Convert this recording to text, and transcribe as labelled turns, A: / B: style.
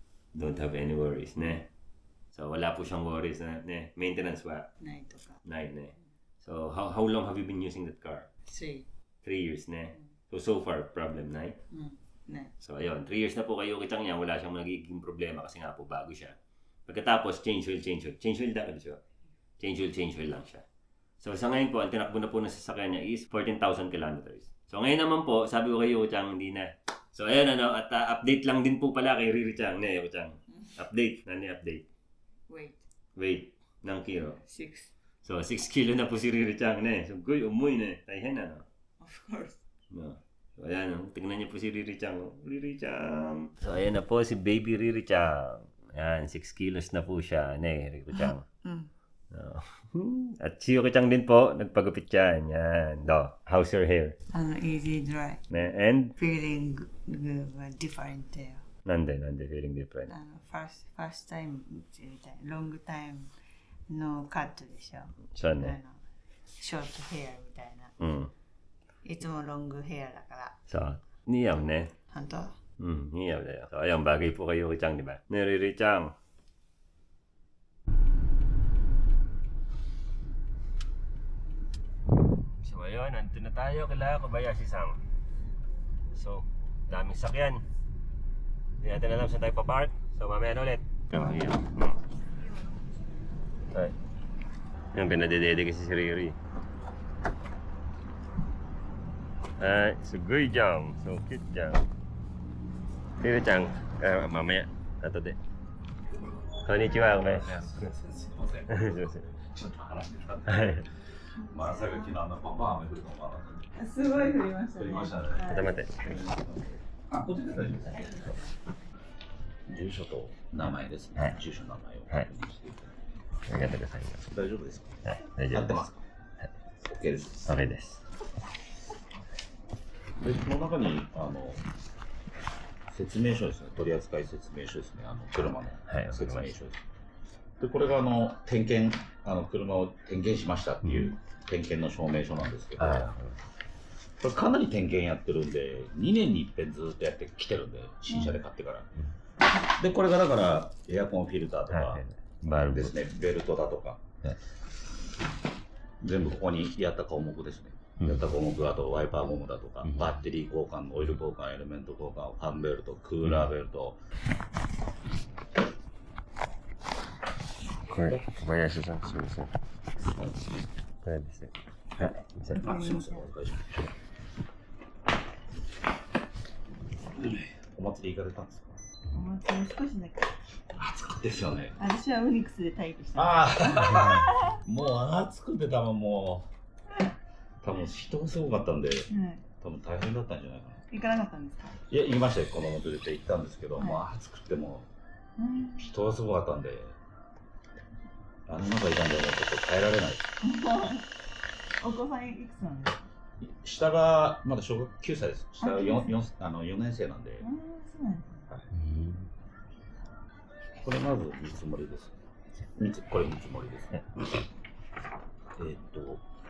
A: Don't have any worries, ne? So wala po siyang worries na, ne? Maintenance
B: pa? Night to ka.
A: Night, ne? So how, how long have you been using that car?
B: Three.
A: Three years, ne? Mm. So so far, problem,
B: night? Mm. Na.
A: So ayun, 3 years na po kayo kitang niya, wala siyang nagiging problema kasi nga po bago siya. Pagkatapos, change oil, change oil. Change oil dapat siya. Change oil, change oil lang siya. So sa ngayon po, ang tinakbo na po ng sasakyan niya is 14,000 kilometers. So ngayon naman po, sabi ko kayo, Chang, hindi na. So ayun ano, at uh, update lang din po pala kay Riri Chang, ne, Chang. Update, nani update.
B: Wait.
A: Wait, ng kilo.
B: 6.
A: So 6 kilo na po si Riri Chang, ne. So goy, umuy na. Eh. Tayhan ano.
B: Of course.
A: No. So, ayan, oh. tingnan niyo po si Riri Chang. Oh. Riri Chang. So, ayan na po si Baby Riri Chang. Ayan, 6 kilos na po siya. Ano eh, Riri Chang.
B: Ah, mm.
A: No. Oh. At si Yuki Chang din po, nagpagupit siya. Yan. No. How's your hair?
B: Ano, easy dry.
A: And?
B: Feeling different eh. there.
A: Nande, nande, feeling different.
B: Ano, first, first time, long time, no cut eh, でしょ。そうね。Ano, short hair みたいな。
A: うん。
B: いつもロングヘアだから。
A: So, niyaw
B: na. Hanto?
A: Hmm, niyaw na. So, ayun, bagay po kayo, Richang, di ba? Neri Richang. So, ayun, nandito na tayo kila Kobayashi Sang. So, daming sakyan. Hindi natin alam saan tayo pa-park. So, mamaya na ulit. So, ayun. Hmm. Ay. Yung pinadedede kasi si Riri. Ay, sugoi jang. So cute jang. Riri chan, ah, mamaya. Ato de. Konnichiwa, okay?
C: すいません。
A: すいません。
C: ちょっと話してたんで。
A: はい。
C: まさか昨日あんなパパ雨降ると思わな
B: すごい降りました
C: た。降りましたね。
A: ちょっと待って。
C: あ、こっちで大丈夫です。住所と名前ですね。
A: はい
C: 住所名前を
A: はい
C: 確認していただい
A: ありがとうございます。
C: て大丈夫ですか？
A: はい、大丈夫です
C: 合ってます。か ?OK です。
A: OK です。
C: で、この中に、あの、説明書ですね。取扱説明書ですね。あの、車の
A: はい
C: 説明書です。でこれがあの点検あの車を点検しましたっていう点検の証明書なんですけど、これかなり点検やってるんで2年に一遍ずっとやってきてるんで新車で買ってから、でこれがだからエアコンフィルターとか
A: バルブ。
C: ですね、ベルトだとか、
A: はい。
C: 全部ここにやった項目ですね、
A: うん
C: やった項目あとワイパーゴムだとか、
A: うん。
C: バッテリー交換オイル交換エレメント交換ファンベルトクーラーベルト、
A: これ、小林さん、すみません。これですね。はい。
C: すいません。お願いしますお祭り行かれたんですか？
B: お祭り少しだけ
C: 暑かったですよね。
B: 私はウニクスで待機して
C: ああ もう暑くて多分もう多分人がすごかったんで
B: はい
C: 多分大変だったんじゃないかな。
B: 行かなかったんですか？
C: いや行きましたよ子供連れて行ったんですけど、
B: はい。
C: もう暑くても
B: うん。
C: 人がすごかったんであの中いたんでもうちょっと耐えられない。
B: お子さんいくつなんですか？
C: 下がまだ小学9歳です。下が
B: あ
C: 4, 4, あの4年生なんで。
B: ああそうなんです
C: これまず見積もりです。これ見積もりですね。えーっと